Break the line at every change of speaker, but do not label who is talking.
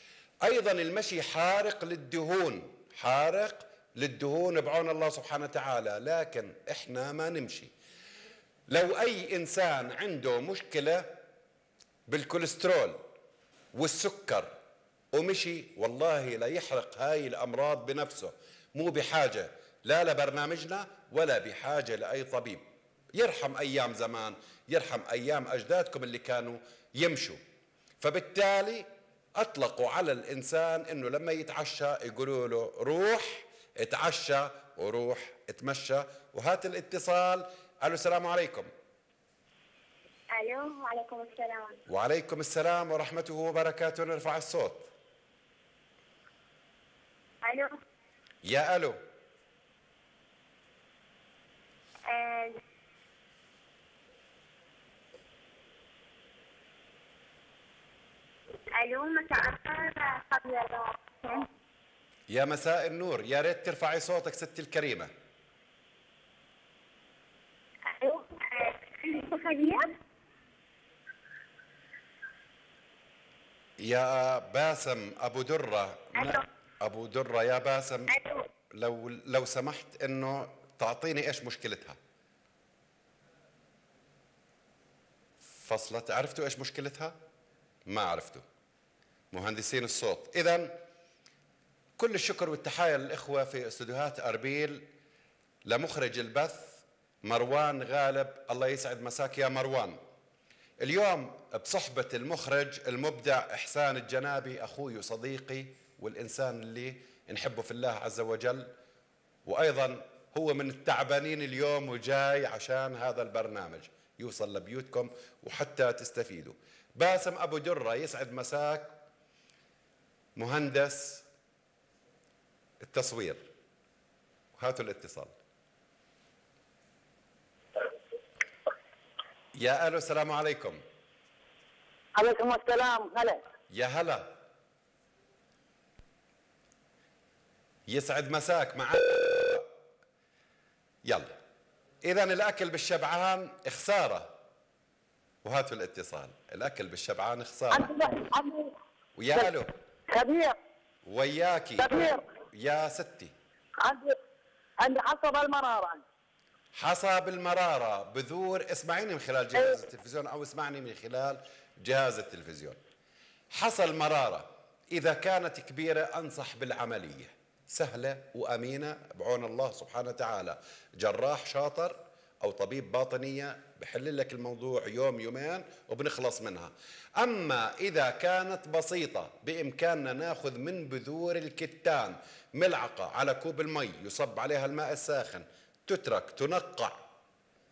أيضا المشي حارق للدهون. حارق للدهون بعون الله سبحانه وتعالى. لكن إحنا ما نمشي. لو أي إنسان عنده مشكلة بالكوليسترول والسكر ومشي والله لا يحرق هاي الأمراض بنفسه. مو بحاجة. لا لبرنامجنا ولا بحاجة لأي طبيب. يرحم أيام زمان يرحم أيام أجدادكم اللي كانوا يمشوا. فبالتالي أطلقوا على الإنسان أنه لما يتعشى يقولوا له روح اتعشى وروح اتمشى. وهات الاتصال. ألو السلام عليكم.
ألو وعليكم السلام.
وعليكم السلام ورحمته وبركاته. نرفع الصوت.
ألو.
يا ألو.
آه، ألو مساء الخير.
يا مساء النور. يا ريت ترفعي صوتك ستي
عندك خبير
يا باسم أبو درة.
ألو.
أبو درة يا باسم. لو لو سمحت إنه تعطيني إيش مشكلتها. فصلت. عرفتوا إيش مشكلتها؟ ما عرفتوا. مهندسين الصوت. اذا كل الشكر والتحايا للإخوة في استديوهات أربيل. لمخرج البث مروان غالب. الله يسعد مساك يا مروان. اليوم بصحبة المخرج المبدع إحسان الجنابي أخوي وصديقي والإنسان اللي نحبه في الله عز وجل. وأيضا هو من التعبانين اليوم وجاي عشان هذا البرنامج. يوصل لبيوتكم وحتى تستفيدوا. باسم أبو درة يسعد مساك. مهندس التصوير هاتوا الاتصال. يا ألو السلام عليكم.
عليكم السلام. هلا.
يا هلا. يسعد مساك مع يلا. اذا الأكل بالشبعان خساره وهاتوا الاتصال. الأكل بالشبعان خساره ويا ألو.
خبير
وياكي.
خبير
يا ستي.
عندي عندي حصب المرارة.
حصى المرارة. بذور اسمعيني من خلال جهاز التلفزيون أو اسمعني من خلال جهاز التلفزيون. حصى المرارة إذا كانت كبيرة أنصح بالعملية. سهلة وأمينة بعون الله سبحانه وتعالى. جراح شاطر أو طبيب باطنية بحل لك الموضوع يوم يومين وبنخلص منها. أما إذا كانت بسيطة بإمكاننا ناخذ من بذور الكتان ملعقة على كوب المي يصب عليها الماء الساخن تترك تنقع.